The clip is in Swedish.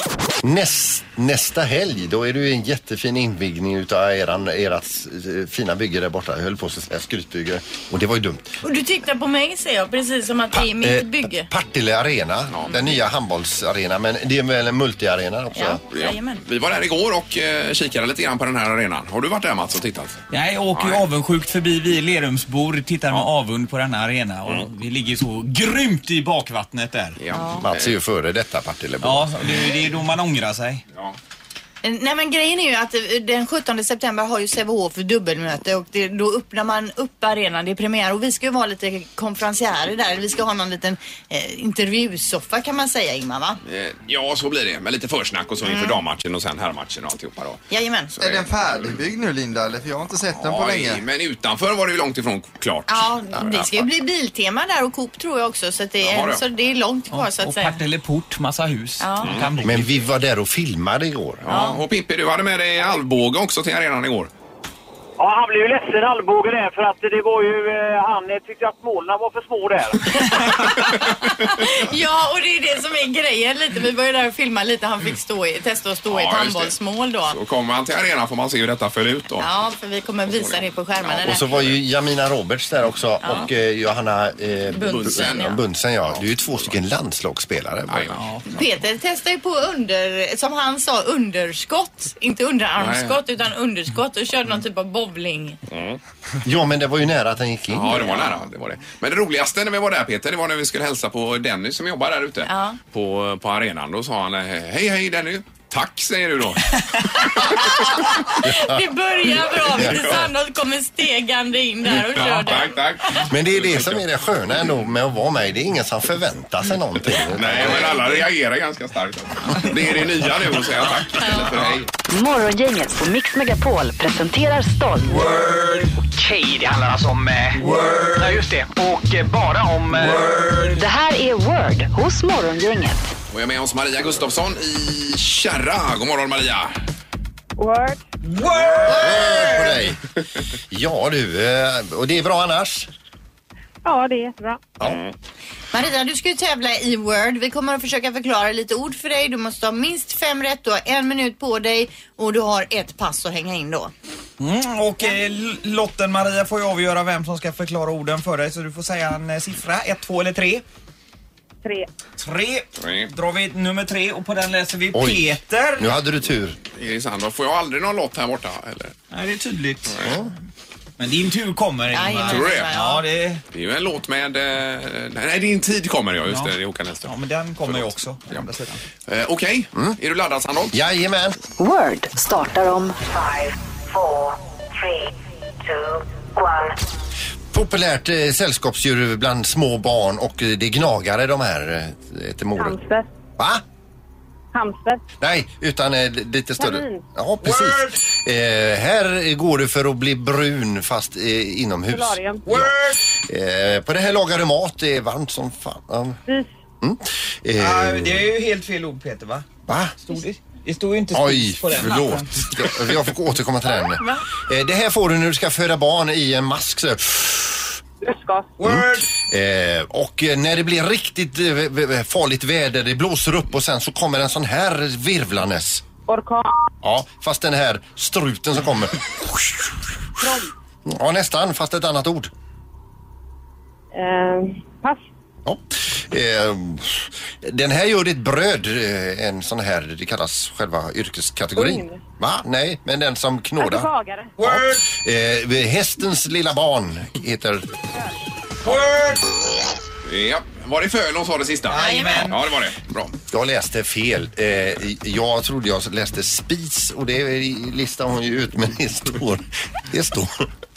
Näst, nästa helg, då är det ju en jättefin invigning utav eran, erat eh, fina bygge där borta. Jag höll på att säga skrytbygge och det var ju dumt. Och du tittar på mig säger jag precis som att det är mitt Eh, bygge. Partille Arena, den nya handbollsarenan. Men det är väl en multiarena också? Ja, va? jajamän. Vi var där igår och eh, kikade lite grann på den här arenan. Har du varit där Mats och tittat? Nej, jag åker ju avundsjukt förbi. Vi Lerumsbor tittar med avund på denna arena och vi ligger så grymt i bakvattnet där. Ja. Mats är ju före detta Partillebo. Ja, det, det är då man ångrar sig. Ja. Eh, Nej men grejen är ju att eh, den 17 september har ju Sävehof dubbelmöte och det, då öppnar man upp arenan. Det är premiär och vi ska ju vara lite konferenciärer där. Vi ska ha någon liten eh, intervjusoffa kan man säga Ingmar va? Eh, Ja, så blir det. Med lite försnack och så Mm. inför dammatchen och sen herrmatchen och alltihopa då. Jajamän. Så Är den färdigbyggd nu Linda? Eller för jag har inte sett den på Oj, länge. men utanför var det ju långt ifrån klart. Ja, det ska ju bli biltema där och Coop tror jag också så, att det, Jaha, är, du. så det är långt kvar så att och säga. Partille Port, massa hus. Ja. Man Kan bo. Men vi var där och filmade igår. Ja, och Pippi, du hade med dig Alvbåge också till arenan igår. Ja, han blev ju ledsen Alvbåge där för att det var ju, eh, han eh, tyckte att målen var för små där. Ja, och det är det som är grejen lite. Vi var ju där och filmade lite. Han fick stå i, testa att stå i Ja, ett just det. handbollsmål då. Så kommer han till arenan får man se hur detta föll ut då. Ja, för vi kommer visa det på skärmarna Ja, där. Och så var ju Jamina Roberts där också och eh, Johanna eh, Bunsen, ja. Bunsen, ja. Det är ju två stycken landslagsspelare. Aj, Ja. Peter testar ju på under, som han sa, underskott. Inte underarmskott utan underskott och körde någon typ av bowling. Ja, men det var ju nära att den gick in. Ja, det var nära. Det var det. Men det roligaste när vi var där Peter, det var när vi skulle hälsa på Denny som jobbar där ute Ja. på, på arenan. Då sa han eh, hej, hej Denny. Tack säger du då. Det börjar bra. Peter Sandholt kommer stegande in där och Ja, kör den. tack, tack. Men det är det som är det sköna ändå med att vara med. Det är ingen som förväntar sig någonting. Nej, men alla reagerar ganska starkt. Det är det nya nu att säga tack istället för hej. Morgongänget på Mix Megapol presenterar stolt. Okej, det handlar alltså om... Eh, Word. Ja, just det. Och eh, bara om... Eh, Det här är Word hos Morgongänget. Och jag är med oss Maria Gustafsson i Kärra. God morgon Maria. Word. Hör på dig. Ja du, eh, och det är bra annars. Ja, det är jättebra. Maria, du ska ju tävla i Word. Vi kommer att försöka förklara lite ord för dig. Du måste ha minst fem rätt. Du har en minut på dig och du har ett pass att hänga in då. Mm, och eh, L- Lotten Maria får ju avgöra vem som ska förklara orden för dig så du får säga en eh, siffra, ett, två eller tre. Tre. Tre. Tre. Drar vi nummer tre och på den läser vi Oj. Peter. Nu hade du tur. I Sandor, får jag aldrig någon lott här borta? Eller? Nej, det är tydligt. Men din tur kommer Ingmar. Jajamän, Tror du det? Ingmar, Ja, det, Det är ju en låt med... Eh, nej, din tid kommer jag. Just Ja. det, det är Håkan Hellström. ja, men den kommer ju Förlåt. också. Ja. å andra sidan. Eh, Okej, är du laddad Sandor? Jajamän. Word startar om Populärt eh, sällskapsdjur bland små barn och eh, det är gnagare de här eh, till modet. Hamster. Va? Hamster. Nej, utan eh, lite större. Kanin. Ja, precis. Eh, här går du för att bli brun fast eh, inomhus. Solarium. Eh, på det här lagar du mat. Det är varmt som fan. Ja. Vis. Mm. Ja, Eh, det är ju helt fel ord Peter va? va? Stod det? Det stod ju inte Oj, spis på den. förlåt. Jag- Jag får återkomma till den. Eh, Det här får du när du ska föda barn i en mask. Så. Lustgas. Word. Eh, Och eh, när det blir riktigt eh, v- v- farligt väder, det blåser upp och sen så kommer en sån här virvlandes. Orkan. Ja, fast den här struten som kommer. Ja, nästan, fast ett annat ord. Eh, pass. Ja. Eh, Den här gör ditt bröd, eh, en sån här, det kallas själva yrkeskategorin. Ugn. Va? Nej, men den som knådar. Tagare. Word. Eh, hästens lilla barn heter... Word. Ja. Var det Fölon sa det sista? Jajamän. Ja, det var det. Bra. Jag läste fel. Eh, jag trodde jag läste spis och det listar hon ju ut men det står... Det står...